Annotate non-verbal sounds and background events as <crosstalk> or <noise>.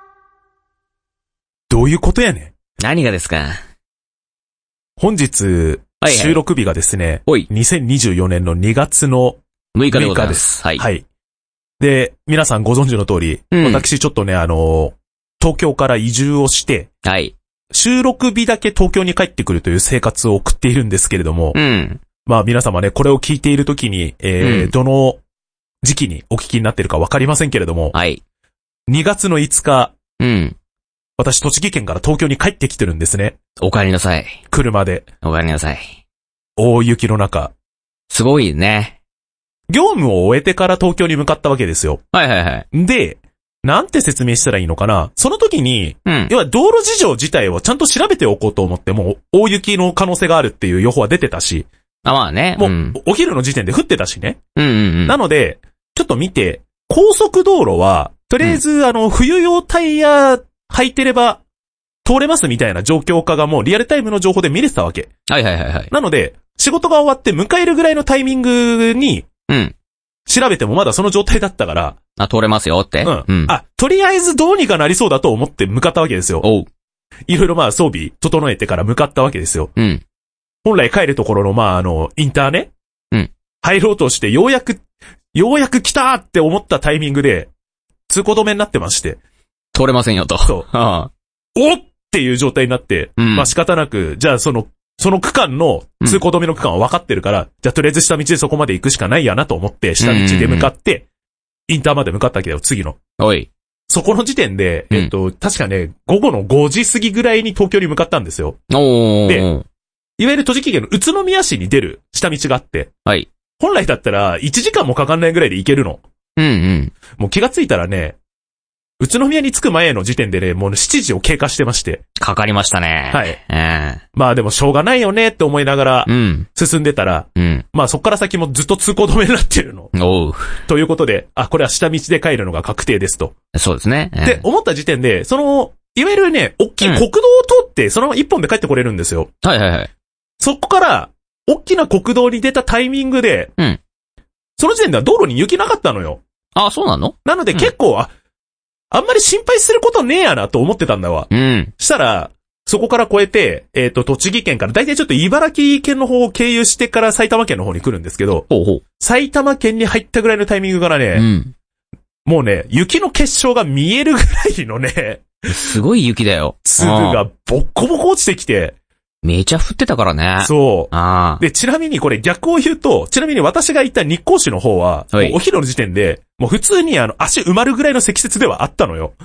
ういうことやねん。何がですか本日、はいはい収録日がですね、おい、 2024年の2月の6日で6ご日ざいま。ですす。はい。で、皆さんご存知の通り、うん私ちょっとね、あの、東京から移住をして、はい。収録日だけ東京に帰ってくるという生活を送っているんですけれども、うん。まあ皆様ね、これを聞いているときに、えーうんどの時期にお聞きになっているかわかりませんけれども、はい。 2月の5日、うん。私栃木県から東京に帰ってきてるんですね。お帰りなさい。車で、お帰りなさい。大雪の中。すごいね。業務を終えてから東京に向かったわけですよ。はいはいはい。で、なんて説明したらいいのかなその時に、うん。要は道路事情自体をちゃんと調べておこうと思って、もう大雪の可能性があるっていう予報は出てたし、あ、まあね。もう。うんお昼の時点で降ってたしね。うんうんなので、ちょっと見て、高速道路は、とりあえず、あの、冬用タイヤ履いてれば、通れますみたいな状況下がもうリアルタイムの情報で見れてたわけ。うん。はいはいはいはい。なので、仕事が終わって迎えるぐらいのタイミングに、うん。調べてもまだその状態だったから、あ、通れますよって。うん。あ、とりあえずどうにかなりそうだと思って向かったわけですよ。おう。いろいろまあ装備整えてから向かったわけですよ。うん。本来帰るところの、まあ、あの、インターね。うん。入ろうとして、ようやく、ようやく来たーって思ったタイミングで、通行止めになってまして、通れませんよと。そう <laughs> ああおっっていう状態になって、うんまあ仕方なく、じゃあその、その区間のうん通行止めの区間は分かってるから、じゃあとりあえず下道でそこまで行くしかないやなと思って、下道で向かって、インターまで向かったわけだよ、次の。おい。そこの時点で、うんえっと、確かね、午後の5時過ぎぐらいに東京に向かったんですよ。おー。いわゆる栃木県の宇都宮市に出る下道があって、はい。本来だったら1時間もかかんないぐらいで行けるの。うんうん。もう気がついたらね、宇都宮に着く前の時点でね、もうね7時を経過してまして。かかりましたね。。はいい。まあでもしょうがないよねって思いながらうん。進んでたら、うん。まあそっから先もずっと通行止めになってるの。おう。ということで、あ、これは下道で帰るのが確定ですと。そうですね。うんで、思った時点で、その、いわゆるね、大きいうん国道を通って、そのまま一本で帰ってこれるんですよ。はいはいはい。そこから、大きな国道に出たタイミングで、うんその時点では道路に雪なかったのよ。あ、そうなのなのでうん結構、あ、あんまり心配することねえやなと思ってたんだわ。うん。したら、そこから越えて、えっ、と、栃木県から、だいたいちょっと茨城県の方を経由してから埼玉県の方に来るんですけど、ほうほう。埼玉県に入ったぐらいのタイミングからうね、ん。もうね、雪の結晶が見えるぐらいのね、すごい雪だよ。粒ああがボッコボコ落ちてきて、めちゃ降ってたからね。そう。ああ。で、ちなみにこれ逆を言うと、ちなみに私が行った日光市の方は、はいもうお昼の時点で、もう普通にあの足埋まるぐらいの積雪ではあったのよ。